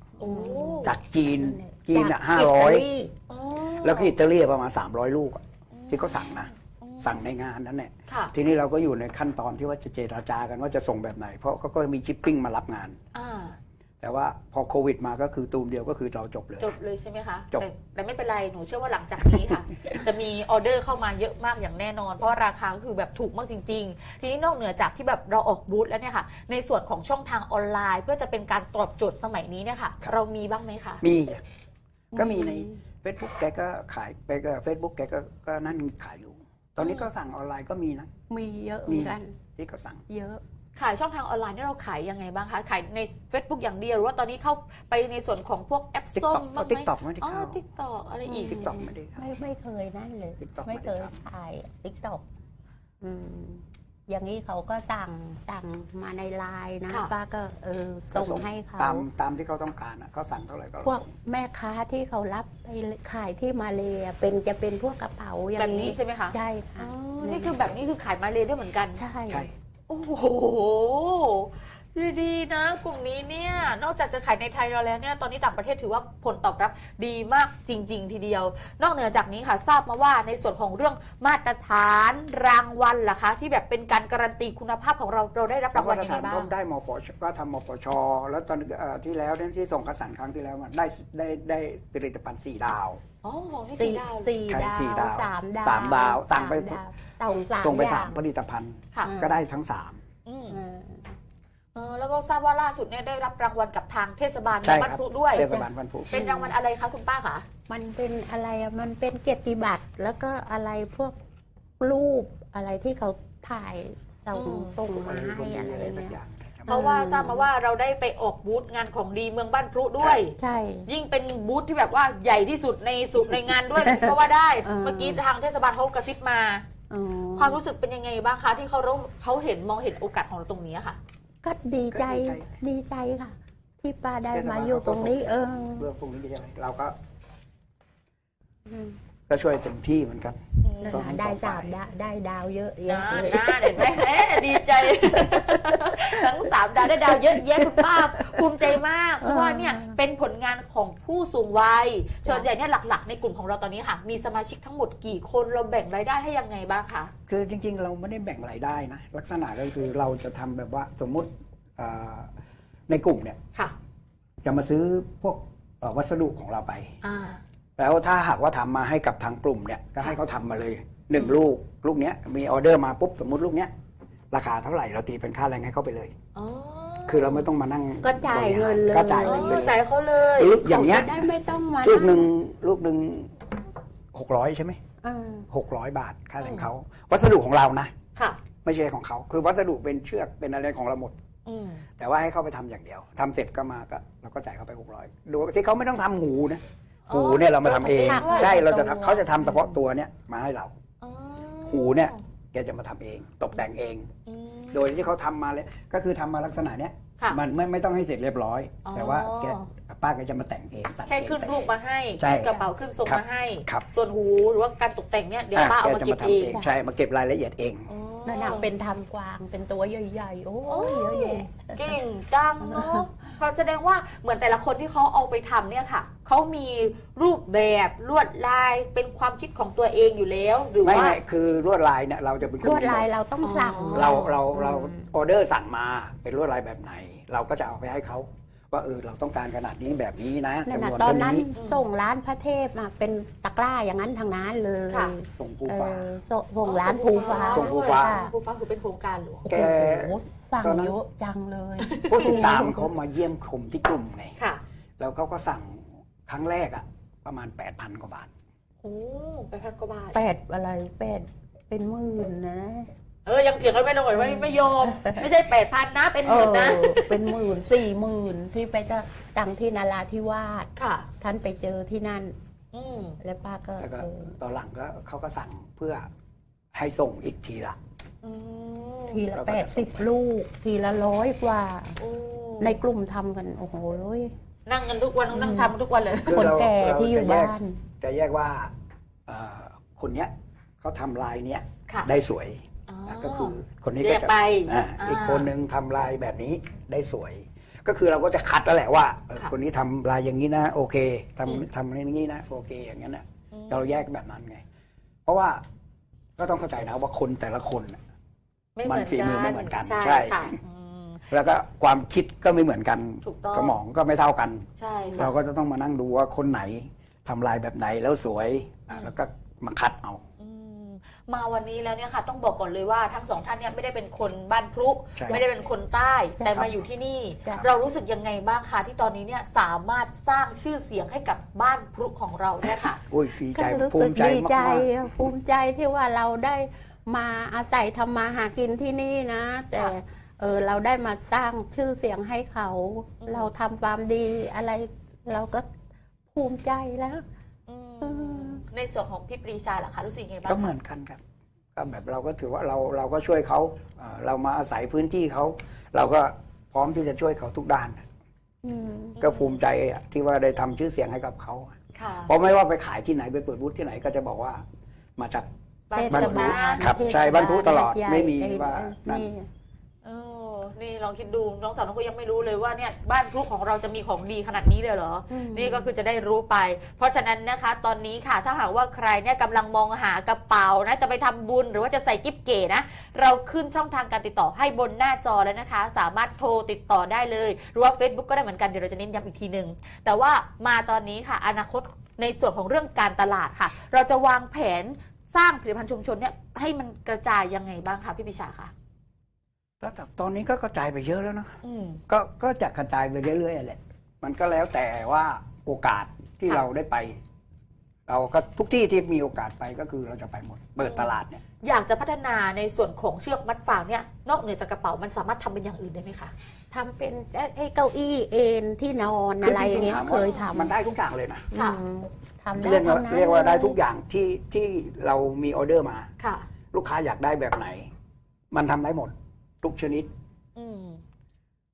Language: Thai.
โอ้จากจีนจีนอะจกห้าตร้อยลีอ๋อแล้วก็อิตาลีประมาณ 300 ลูกอะที่เขาสั่งนะสั่งในงานนั้นแหละค่ะทีนี้เราก็อยู่ในขั้นตอนที่ว่าจะเจราจากันว่าจะส่งแบบไหน เพราะเขาก็มีชิปปิ้งมารับงานอ่า แแต่ว่าพอโควิดมาก็คือตูมเดียวก็คือเราจบเลย จบเลยใช่ไหมคะจบแต่แต่ไม่เป็นไร หนูเชื่อว่าหลังจากนี้ค่ะ จะมีออเดอร์เข้ามาเยอะมากอย่างแน่นอน เพราะราคาก็คือแบบถูกมากจริง ๆ ทีนี้นอกเหนือจากที่แบบเราออกบูธแล้วเนี่ยค่ะ ในส่วนของช่องทางออนไลน์ เพื่อจะเป็นการตอบโจทย์สมัยนี้เนี่ยค่ะ เรามีบ้างไหมคะ มีจ้ะก็มีใน Facebook แกก็ขายไปก็เฟซบุ๊กแกก็ก็นั่นขายอยู่ ตอนนี้ก็สั่งออนไลน์ก็มีนะ มีเยอะเหมือนกันที่เขาสั่ง เยอะ ขายช่องทางออนไลน์เนี่ยเราขายยังไงบ้างคะ ขายใน Facebook อย่างเดียวหรือว่าตอนนี้เข้าไปในส่วนของพวกแอปส้ม TikTok บ้างไหมติ๊กต็อกไม่ได้อ๋อเข้าทิกตอกอะไรอีกติ๊กต็อกไม่ได้เข้าไม่ไม่เคยนั่นเลย TikTok ไม่เคยไม่ได้ทำถ่ายติ๊กต็อกอืมอย่างนี้เขาก็สั่งสั่งมาในไลน์นะค่ะ ป้าก็เออส่งให้เขาตามตามที่เขาต้องการอะเขาสั่งเท่าไหร่ก็พวกส่งแม่ค้าที่เขารับไปขายที่มาเลยอะเป็นจะเป็นพวกกระเป๋าอย่าแบบงนี้นี้ใช่ไหมคะใช่อ๋ค่ะอนี่คือแบบนี้คือขายมาเลยด้วยเหมือนกัน ใช่ ใช่โอ้โหดีๆนะ กลุ่มนี้เนี่ย นอกจากจะขายในไทยเราแล้วเนี่ยตอนนี้ต่างประเทศถือว่าผลตอบรับดีมากจริง ๆ ทีเดียว นอกเหนือจากนี้ค่ะทราบมาว่าในส่วนของเรื่องมาตรฐานรางวัลล่ะคะ ที่แบบเป็นการการันตีคุณภาพของเราเราได้รับรางวัลมาตรยังฐาไงนบ้าก็งได้มปชก็ทำมปชแล้วตอนที่แล้วที่ส่งกระสันครั้งที่แล้วได้ได้ได้ผลิตภัณฑ์สี่ดาว อ๋อของนี่สี่สีดาวสี่ใช่ดาวสี่ดาวสามดาวสามดาวสั่งไปสามดาวส่งสามส่งไปอย่สามผลิตภัณฑ์ ค่ะอืมก็ได้ทั้งสาม อืมเออเออแล้วก็ทราบว่าล่าสุดเนี่ยได้รับรางวัลกับทางเทศบาลใช่บ้านครับพลุด้วย เทศบาลพันธุ์ผูเป็นรางวัลอะไรคะคุณป้าคะ มันเป็นอะไรอะมันเป็นเกียรติบัตร แล้วก็อะไรพวกรูปอะไรที่เขาถ่ายส่งส่งมาให้อะไรสักเงี้อยย่าง เพราะว่าทราบมาว่าเราได้ไปออกบูธงานของดีเมืองบ้านพลุด้วย ใช่ ยิ่งเป็นบูธที่แบบว่าใหญ่ที่สุดในสุดในงานด้วยก็ว่าได้เออเมื่อกี้ทางเทศบาลเขากระซิบมาอ๋อความรู้สึกเป็นยังไงบ้างคะที่เขารู้เขาเห็นมองเห็นโอกาสของเราตรงนี้ค่ะ ก็ดีใจดีใจค่ะ ที่ป้าได้มาอยู่ตรงนี้ เออเรื่องพวกนี้ใช่ไหมเราก็อืมก็ช่วยเต็มที่เหมือนกัน นั่นสองน่ะได้สองสามฝ่าย ดาวได้ดาวเยอะแยะนะเลยนะเห็นไหมเอ๊ะดีใจ ทั้งสามดาวได้ดาวเยอะแยะคุณป้าภูมิใจมาก เพราะว่าเนี่ยเป็นผลงานของผู้สูงวัยส่วนใหญ่เนี่ยหลักๆ ในกลุ่มของเราตอนนี้ค่ะ มีสมาชิกทั้งหมดกี่คนเราแบ่งรายได้ให้ยังไงบ้างคะ คือจริงๆ เราไม่ได้แบ่งรายได้นะ ลักษณะก็คือเราจะทำแบบว่าสมมุติเอ่อในกลุ่มเนี่ยค่ะ จะมาซื้อพวกเอ่อวัสดุของเราไป อ่า แล้วถ้าหากว่าทำมาให้กับทางกลุ่มเนี่ยก็ให้เขาทำมาเลยหนึ่งลูกลูกเนี้ยมีออเดอร์มาปุ๊บสมมุติลูกเนี้ยราคาเท่าไหร่เราตีเป็นค่าแรงให้เขาไปเลยอ๋อคือเราไม่ต้องมานั่งก็จ่ายเงินเลยก็จ่ายเงินเอไปอเลยจ่ายเขาเลยลูกอย่างเงี้ยขจะได้ไม่ต้องมาลูกหนึ่งลูกหนึ่งหกร้อยใช่ไหมเออหกร้อยบาทค่าแรงเขาวัสดุของเรานะค่ะ ไม่ใช่ของเขาคือวัสดุเป็นเชือกเป็นอะไรของเราหมดอืมแต่ว่าให้เขาไปทำอย่างเดียวทำเสร็จก็มาก็เราก็จ่ายเขาไปหกร้อยดูที่เขาไม่ต้องทำหูนะอ๋อ หูเนี่ยเรามาทำเองทำด้วยใช่เราจะทำเขาจะทำเฉพาะตัวเนี่ยมาให้เรา อ๋อหูเนี่ย แกจะมาทำเอง ตกแต่งเอง อืม โดยที่เขาทำมาเลยก็คือทำมาลักษณะเนี้ยค่ะมันไม่ไม่ต้องให้เสร็จเรียบร้อย อ๋อ แต่ว่าแกป้าแกจะมาแต่งเองตัดแค่เองขึ้นแต่งรูปมาให้ใช่ขึ้นกระเป๋าขึ้นทรงครับมาให้ ครับ ส่วนหูหรือว่าการตกแต่งเนี่ยเดี๋ยวป้าเอามาแกจะเก็บมาเอทำเองงใช่มาเก็บรายละเอียดเอง อ๋อนั่นน่ะเป็นทำกวางเป็นตัวใหญ่ๆ โอ้โอ้ยยเยอะแยะ เก่งจังเนาะ เพราะแสดงว่าเหมือนแต่ละคนที่เขาเอาไปทำเนี่ยค่ะเขามีรูปแบบลวดลายเป็นความคิดของตัวเองอยู่แล้ว หรือไม่ว่า ไม่คือลวดลายเนี่ยเราจะเป็นคนลวดลายกำหนเราต้องสั่งอ๋อเราเราเราอืม ออเดอร์สั่งมาเป็นลวดลายแบบไหน เราก็จะเอาไปให้เขาว่าเออเราต้องการขนาดนี้แบบนี้นะนั่นจำนน่ะวนตอนเท่านั้นนี้ส่งร้านพระเทพมาเป็นตะกร้าอย่างนั้นทางนั้นเลยค่ะ ส่งภูเอฟ้าอส่งส่งร้านภูฟ้าส่งภูฟ้า ค่ะ ภูฟ้าคือเป็นโครงการหลวงโอ้แกโห สั่งตอนนั้น เยอะจังเลยผู้ติดตามเขามาเยี่ยมชมที่กลุ่มไง ค่ะแล้วเขาก็สั่งครั้งแรกอะประมาณ 8,000 กว่าบาท โอ้ไปพันกว่าบาทแปดอะไรแปดเป็นหมื่นนะเออยังเถียงกันไม่ลงเลยว่าไม่ยอม ไม่ใช่แปดพันนะเป็นหเอมื่นอนะ เป็นหมื่นสี่หมื่นที่ไปจะตังที่นาราธิวาสค่ะท่านไปเจอที่นั่น อืมแล้วป้าก็แล้วก็เออตอนหลังก็เขาก็สั่งเพื่อให้ส่งอีกทีละ อืมทีละเราก็แปจะดส่สิงบไปลูก ทีละร้อยกว่า โอ้ในกลุ่มทำกัน โอ้โหนั่งกันทุกวันนั่งทำทุกวันเลย คือคนเราแก่เราที่อยู่จะแยก บ้าน จะแยกว่าเอ่อคนเนี้ยเขาทำลายเนี้ยค่ะได้สวยอ๋อนะก็คือคนนี้แยก็กจะไปอ่าอ่าอีกคนนึงทำลายแบบนี้ได้สวย ก็คือเราก็จะคัดแล้วแหละว่าเออค่ะคนนี้ทำลายอย่างนี้นะ โอเคทำอืม ทำอย่างนี้นะโอเคอย่างนั้นนะอืมเราแยกแบบนั้นไง เพราะว่าก็ต้องเข้าใจนะว่าคนแต่ละคนน่ะ ไม่เหมัมือนนฝีมือไม่กันเหมือนกันใช่ใช่ค่ะอืม แล้วก็ความคิดก็ไม่เหมือนกันถูกต้อง สมองก็ไม่เท่ากัน ใช่ค่ะเราก็จะต้องมานั่งดูว่าคนไหนทำลายแบบไหนแล้วสวยอะแล้วก็มาคัดเอา อืมมาวันนี้แล้วเนี่ยค่ะ ต้องบอกก่อนเลยว่าทั้งสองท่านเนี่ยไม่ได้เป็นคนบ้านพลุใช่ไม่ได้เป็นคนใต้ใช่แต่ครับมาอยู่ที่นี่ จ้ะ เรารู้สึกยังไงบ้างคะที่ตอนนี้เนี่ยสามารถสร้างชื่อเสียงให้กับบ้านพลุของเราเนี่ยค่ะ อุ้ยดีใจก็รู้ภูสึกมิใจดีใจมากอะภูมิใจที่ว่าเราได้ มาอาศัยทำมาหากินที่นี่นะ แต่ค่ะเออเราได้มาสร้างชื่อเสียงให้เขาอืมเราทำความดีอะไร เราก็ภูมิใจแล้วอืมอืมในส่วนของพี่ปรีชาล่ะคะรู้สึกยังไงๆบ้างก็เหมือนกันครับ ก็แบบเราก็ถือว่าเราเราก็ช่วยเขาอ่าเรามาอาศัยพื้นที่เขาเราก็พร้อมที่จะช่วยเขาทุกด้านอืมก็ภูมิใจอะที่ว่าได้ทำชื่อเสียงให้กับเขาค่ะเพราะไม่ว่าไปขายที่ไหนไปเปิดบูธที่ไหนก็จะบอกว่ามาจาก บ้านบ้านพลุพลุนะครับใช่บ้านพลุตลอดใหญ่ไม่มีไอ้ว่านั่นนี่เออนี่ลองคิดดูน้องสาวน้องก็ยังไม่รู้เลยว่าเนี่ยบ้านพลุของเราจะมีของดีขนาดนี้เลยเหรอ อืม นี่ก็คือจะได้รู้ไป เพราะฉะนั้นนะคะ ตอนนี้ค่ะถ้าหากว่าใครเนี่ยกำลังมองหากระเป๋านะจะไปทำบุญหรือว่าจะใส่กิ๊บเก๋นะ เราขึ้นช่องทางการติดต่อให้บนหน้าจอแล้วนะคะ สามารถโทรติดต่อได้เลย หรือว่า Facebook ก็ได้เหมือนกันเดี๋ยวเราจะเน้นย้ำอีกทีหนึ่งแต่ว่ามาตอนนี้ค่ะอนาคตในส่วนของเรื่องการตลาดค่ะ เราจะวางแผน สร้างผลิตภัณฑ์ชุมชนเนี่ยให้มันกระจายยังไงบ้างคะพี่ปิชาคะก็แต่ตอนนี้ก็กระจายไปเยอะแล้วนะอืม ก็ก็จะกระจายไปเรื่อยๆแหละมันก็แล้วแต่ว่าโอกาสที่ค่ะ เราได้ไป เราก็ทุกที่ที่มีโอกาสไปก็คือเราจะไปหมด เปิดตลาดเนี่ย อยากจะพัฒนาในส่วนของเชือกมัดฟางเนี่ยนอกเหนือจากกระเป๋ามันสามารถทำเป็นอย่างอื่นได้ไหมคะ ทำเป็นไอ้เก้าอี้เอนที่นอนอะไรอย่างเงี้ยถามเคว่ายทำมันได้ทุกอย่างเลยนะค่ะ อืมทำได้เรียกว่าทั้งนั้นเรียกว่าได้ลทุกอย่างที่ที่เรามีออเดอร์มา ค่ะ ลูกค้าอยากได้แบบไหน มันทำได้หมด ทุกชนิดอืม